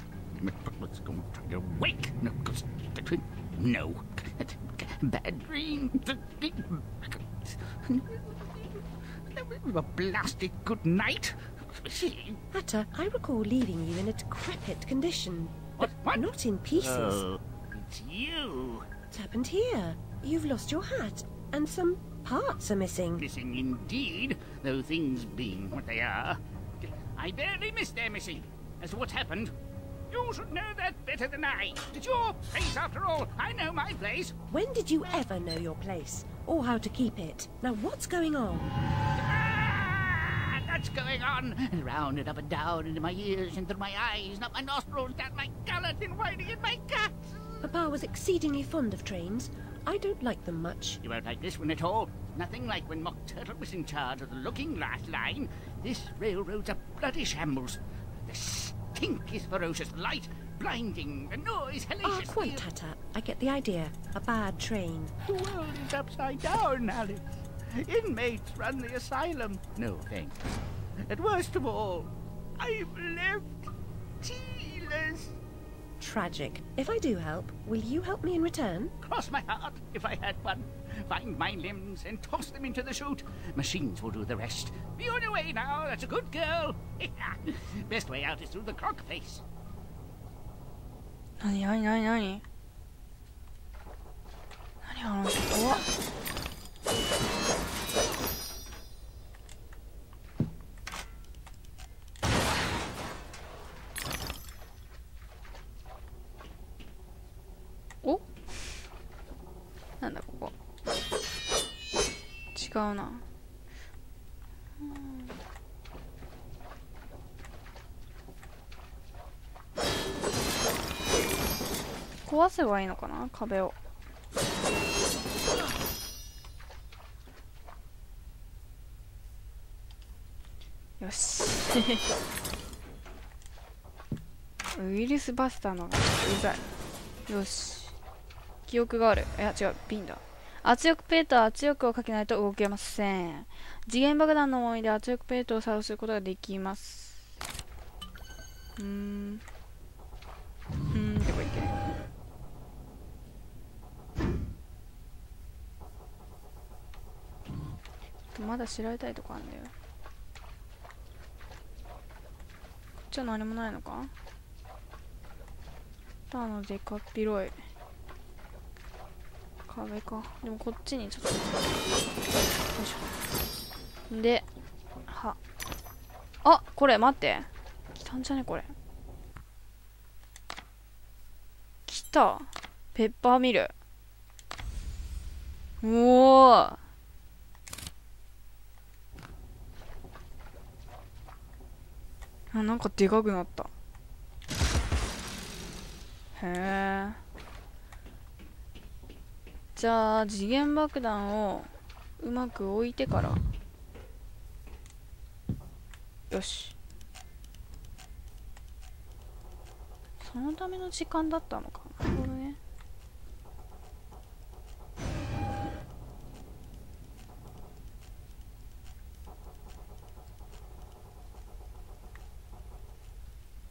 A blasted good night. Hatter, I recall leaving you in a decrepit condition, What? What? not in pieces. Oh, it's you. What's happened here? You've lost your hat, and some parts are missing. Missing indeed, though things being what they are. I barely missed their missing. As to what's happened, you should know that better than I. It's your place, after all. I know my place. When did you ever know your place, or how to keep it? Now, what's going on? Ah, that's going on. And round and up and down into my ears and through my eyes, and up my nostrils, down my gullet, and whining in my guts. Papa was exceedingly fond of trains. I don't like them much. You won't like this one at all. Nothing like when Mock Turtle was in charge of the looking glass line. This railroad's a bloody shambles. The stink is ferocious, light blinding, the noise hellacious. Ah, hellacious. quite, Hatter. I get the idea. A bad train. The world is upside down, Alice. Inmates run the asylum. No, thanks. And worst of all, I'm left tealess. Tragic. If I do help, will you help me in return? Cross my heart, if I had one. Find my limbs and toss them into the chute. Machines will do the rest. Be on your way now, that's a good girl. Best way out is through the clock face. 아니 아니 아니 아니 What? お？なんだここ。違うな。壊せばいいのかな？壁をよし ウイルスバスターのうざい。よし。記憶がある。いや違う。瓶だ。圧力ペイトは圧力をかけないと動けません。次元爆弾の重みで圧力ペイトを作動することができます。うーん。うーん。どこ行けまだ知られたいとこあるんだよこっちは何もないのか？たのでかっ広い。壁か。でもこっちにちょっと。よいしょ。では。あこれ待って。来たんじゃね？これ。来た。ペッパーミル。うおー。あなんかでかくなった。へえ。じゃあ次元爆弾をうまく置いてから。よし。そのための時間だったのかなるほどね